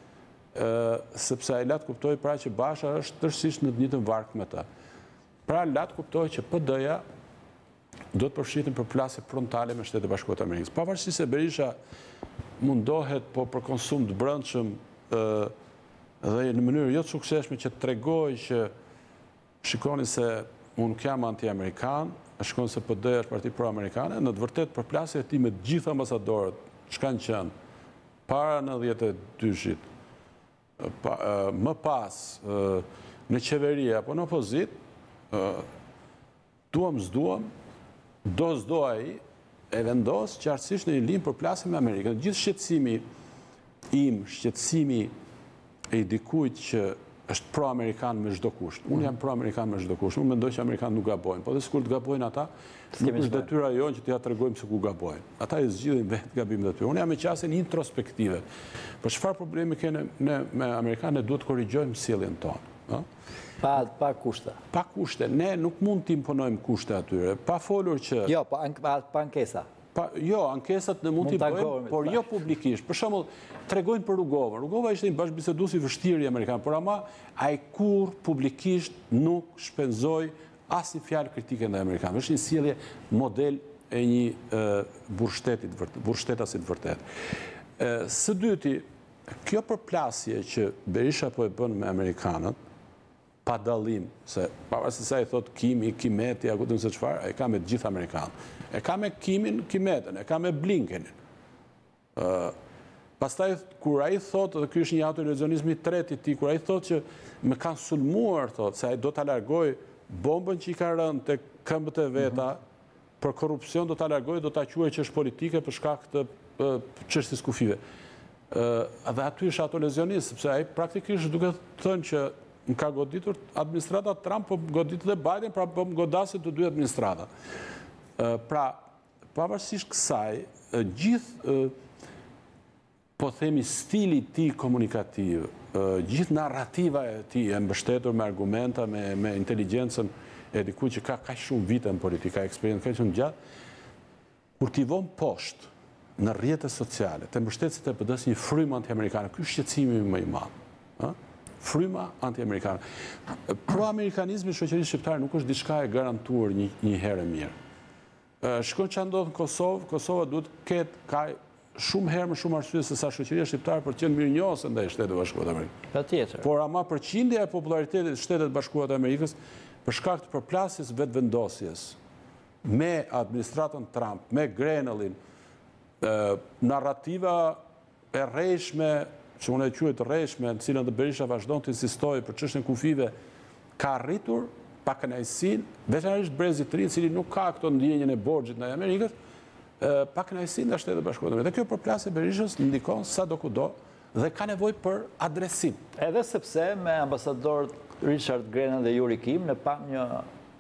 ë sepse ai la të kuptojë pra që Basha është tërësisht në të njëjtën varkë me të. Pra la të kuptojë që PD-ja do të përfshihet në përplasje frontale me Shtetet e Bashkuara të Amerikës. Pavarësisht se Berisha mundohet po për konsum të brendshëm dhe në mënyrë jo të suksesshme që të tregojë që shikoni se unë nuk jam anti-amerikan, shikoni se PD-ja është parti pro-amerikane, në të vërtetë përplasja e tij me të gjithë ambasadorët që kanë qenë para nëntëdhjetë e dyshit, më pas në qeveri apo në opozitë, duam s'duam, do s'do ai, e vendos qartësisht në një linjë përplasje me Amerikën. Gjithë shqetësimi im, shqetësimi i dikujt që është pro-amerikan me çdo kusht. Unë jam pro-amerikan me çdo kusht. Unë mendoj që amerikanët nuk gabojnë. Po dhe sikur të gabojnë ata, Nuk është detyra jonë që t'ia tregojmë se ku gabojnë. Ata e zgjidhin vetë gabimin e tyre. Unë jam me qasjen introspektive. Për çfarë problemi kemi ne, me amerikanët, ne duhet të korrigjojmë sjelljen tonë. No? Pa, pa kushte. Pa kushte. Ne nuk mund t'u imponojmë kushte atyre. Pa folur që... Jo, pa, pa, pa ankesa. Pa, jo, ankesat ne mund, mund t'i bëjmë, por jo publikisht. Për shembull, tregojnë për Rugovën. Rugova ishte një bashkëbisedus i vështirë i amerikanëve, por ama ai kurrë publikisht nuk shpenzoi Asnjë fjalë kritike ndaj amerikanëve. Është një sjellje model e një burrështetasi të vërtetë. Së dyti, kjo përplasje që Berisha po e bën me amerikanët, pa dallim, se pavarësisht se ai thotë Kimi, Kimeti, a di unë se çfarë, ai e ka me të gjithë amerikanët. E ka me Kimin, Kimetën, e ka me Blinkenin. Pastaj kur ai thotë, dhe ky është një autolezionizëm i tretë i tij, kur ai thotë që më kanë sulmuar, thotë, se ai do ta largojë bombën që i ka rënë tek këmbët e veta për korrupsion, do ta largojë, do ta quajë që është politike për shkak të çështjes kufijve. Dhe aty është autolezionist, sepse ai praktikisht duke thënë që më ka goditur administrata Trump, po më godet dhe Biden, pra po më godasin të dy administratat. Pra, Pavarësisht kësaj, gjithë, po themi, stili i tij komunikativ, gjithë narrativa e tij e mbështetur me argumenta, me, me inteligjencën e dikujt që ka kaq shumë vite në politikë, ka eksperiencë kaq shumë të gjatë, kur rezonon poshtë në rrjete sociale, te mbështetësit e PD si një frymë antiamerikane, ky është shqetësimi im më i madh. Ë? Fryma antiamerikane. Proamerikanizmi i shoqërisë shqiptare nuk është diçka e garantuar një, një herë e mirë. Shiko çfarë ndodh në Kosovë, Kosova duhet të ketë kaq shumë herë më shumë arsye se sa shoqëria shqiptare për të qenë mirënjohëse ndaj Shteteve të Bashkuara të Amerikës. Patjetër. Por ama përqindja e popularitetit të Shteteve të Bashkuara të Amerikës për shkak të përplasjes së Vetëvendosjes me administratën Trump, me Grenellin, narrativa e rrejshme, që unë e quaj të rrejshme, në të cilën dhe Berisha vazhdon të insistojë për çështjen e kufijve, ka rritur pakënaqësinë, veçanërisht brezit të ri, i cili nuk ka këto ndjenjën e borxhit ndaj Amerikës, pakënaqësinë ndaj Shteteve të Bashkuara të Amerikës. Dhe kjo përplasje e Berishës ndikon sadokudo dhe ka nevojë për adresim. Edhe sepse me ambasadorët Richard Grenell dhe Yuri Kim ne pamë një